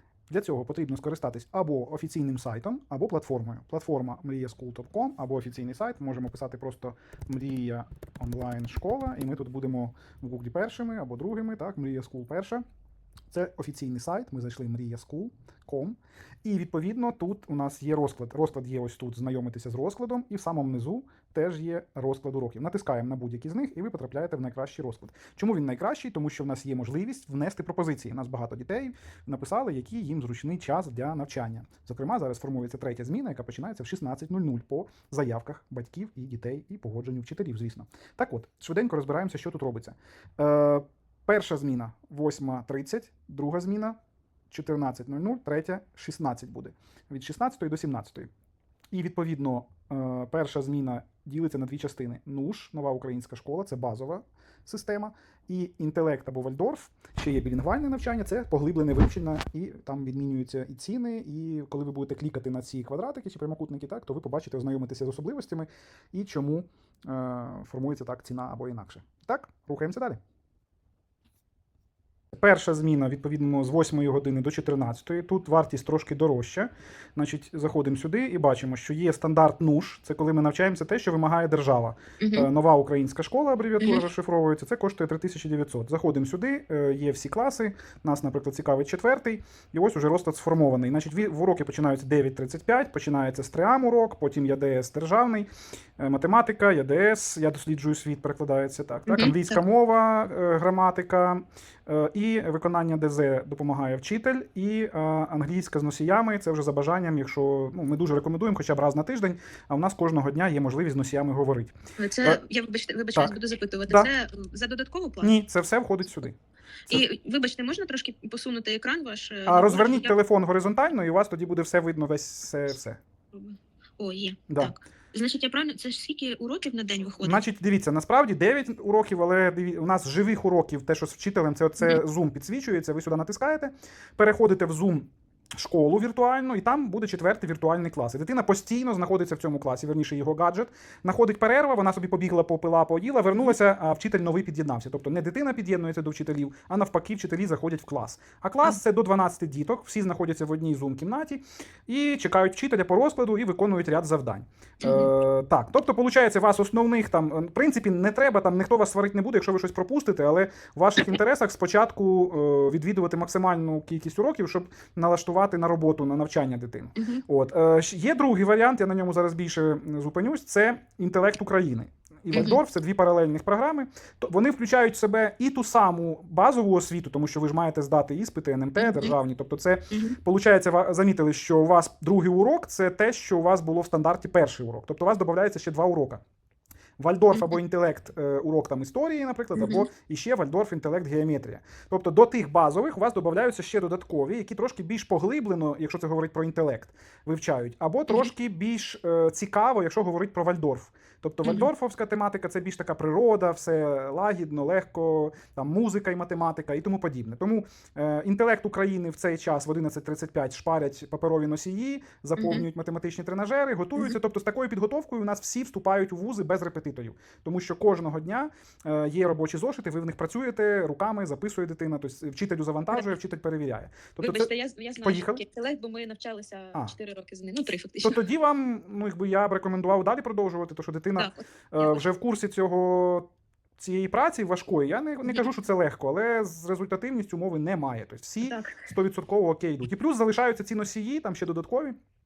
Для цього потрібно скористатись або офіційним сайтом, або платформою. Платформа мріяскул.com або офіційний сайт. Можемо писати просто Мрія онлайн школа, і ми тут будемо в Гуглі першими або другими. Так, Мрія Скул перша. Це офіційний сайт. Ми зайшли mriaschool.com. І відповідно тут у нас є розклад. Розклад є ось тут знайомитися з розкладом, і в самому низу теж є розклад уроків. Натискаємо на будь-який з них, і ви потрапляєте в найкращий розклад. Чому він найкращий? Тому що в нас є можливість внести пропозиції. У нас багато дітей написали, який їм зручний час для навчання. Зокрема, зараз формується третя зміна, яка починається в 16.00 по заявках батьків і дітей, і погодженню вчителів, звісно. Так от, швиденько розбираємося, що тут робиться. Е, перша зміна 8.30, друга зміна 14.00, третя 16 буде. Від 16 до 17. І відповідно, е, перша зміна ділиться на дві частини: НУШ, нова українська школа, це базова система, і інтелект або Вальдорф, ще є білінгвальне навчання, це поглиблене вивчення, і там відмінюються і ціни. І коли ви будете клікати на ці квадратики чи прямокутники, так, то ви побачите, ознайомитися з особливостями і чому е, формується так ціна або інакше. Так, рухаємося далі. Перша зміна, відповідно, з 8 години до 14. Тут вартість трошки дорожча. Значить, заходимо сюди і бачимо, що є стандарт НУШ. Це коли ми навчаємося те, що вимагає держава. Мгм. Нова українська школа, абревіатура Мгм. розшифровується. Це коштує 3900. Заходимо сюди, е, є всі класи. Нас, наприклад, цікавить четвертий. І ось уже розклад сформований. Значить, в уроки починаються 9.35, починається з ТРИАМ урок, потім ЯДС державний, е, математика, ЯДС, я досліджую світ, перекладається так. так? Англійська так. мова, граматика. Е, І виконання ДЗ допомагає вчитель, і е, англійська з носіями це вже за бажанням, якщо ну, ми дуже рекомендуємо хоча б раз на тиждень, а у нас кожного дня є можливість з носіями говорити. Це Е, я вибачте, вибачаюсь, так. буду запитувати. Да. Це за додаткову плату? Ні, це все входить сюди. це- І вибачте, можна трошки посунути екран ваш? А розверніть бачу, телефон горизонтально, і у вас тоді буде все видно, весь все. все. О, є. Да. Так. Значить, я правильно, це ж скільки уроків на день виходить? Значить, дивіться, насправді 9 уроків, але диві... у нас живих уроків, те, що з вчителем, це, оце Мгм. Zoom підсвічується. Ви сюди натискаєте, переходите в Zoom. Школу віртуальну, і там буде четвертий віртуальний клас. І дитина постійно знаходиться в цьому класі, верніше його гаджет. Находить перерва, вона собі побігла, попила, поїла, вернулася, а вчитель новий під'єднався. Тобто не дитина під'єднується до вчителів, а навпаки, вчителі заходять в клас. А клас це до 12 діток, всі знаходяться в одній Zoom кімнаті і чекають вчителя по розкладу і виконують ряд завдань. Е, так, тобто, виходить, вас основних там, в принципі, не треба, там ніхто вас сварити не буде, якщо ви щось пропустите, але в ваших інтересах спочатку е, відвідувати максимальну кількість уроків, щоб налаштувати на роботу, на навчання дитини. Мгм. От е, є другий варіант, я на ньому зараз більше зупинюсь. Це інтелект України. І. Вальдорф це дві паралельних програми. То вони включають в себе і ту саму базову освіту, тому що ви ж маєте здати іспити НМТ державні. Тобто, це. Получається, замітили, що у вас другий урок це те, що у вас було в стандарті перший урок. Тобто у вас додається ще два уроки. Вальдорф або інтелект е, урок там історії, наприклад, або іще Вальдорф інтелект геометрія. Тобто до тих базових у вас додаються ще додаткові, які трошки більш поглиблено, якщо це говорить про інтелект, вивчають, або трошки більш е, цікаво, якщо говорить про Вальдорф. Тобто вальдорфовська тематика це більш така природа, все лагідно, легко, там музика і математика і тому подібне. Тому е, інтелект України в цей час в 11.35 шпарять паперові носії, заповнюють математичні тренажери, готуються. Тобто з такою підготовкою у нас всі вступають у вузи без репетиторів, тому що кожного дня е, є робочі зошити, ви в них працюєте руками, записує дитина, тобто вчителю завантажує, вчитель перевіряє. Тобто це, Вибачте, я, я знаю, Поїхали? що інтелект, бо ми навчалися А. 4 роки з ним. Ну, 3 то тоді вам, ну якби я б рекомендував далі продовжувати, тому що дитина Так, е, вже в курсі цього. Цієї праці важкої, я не, не кажу, що це легко, але з результативністю мови немає. Тобто всі Так. 100% окей йдуть. І плюс залишаються ці носії, там ще додаткові.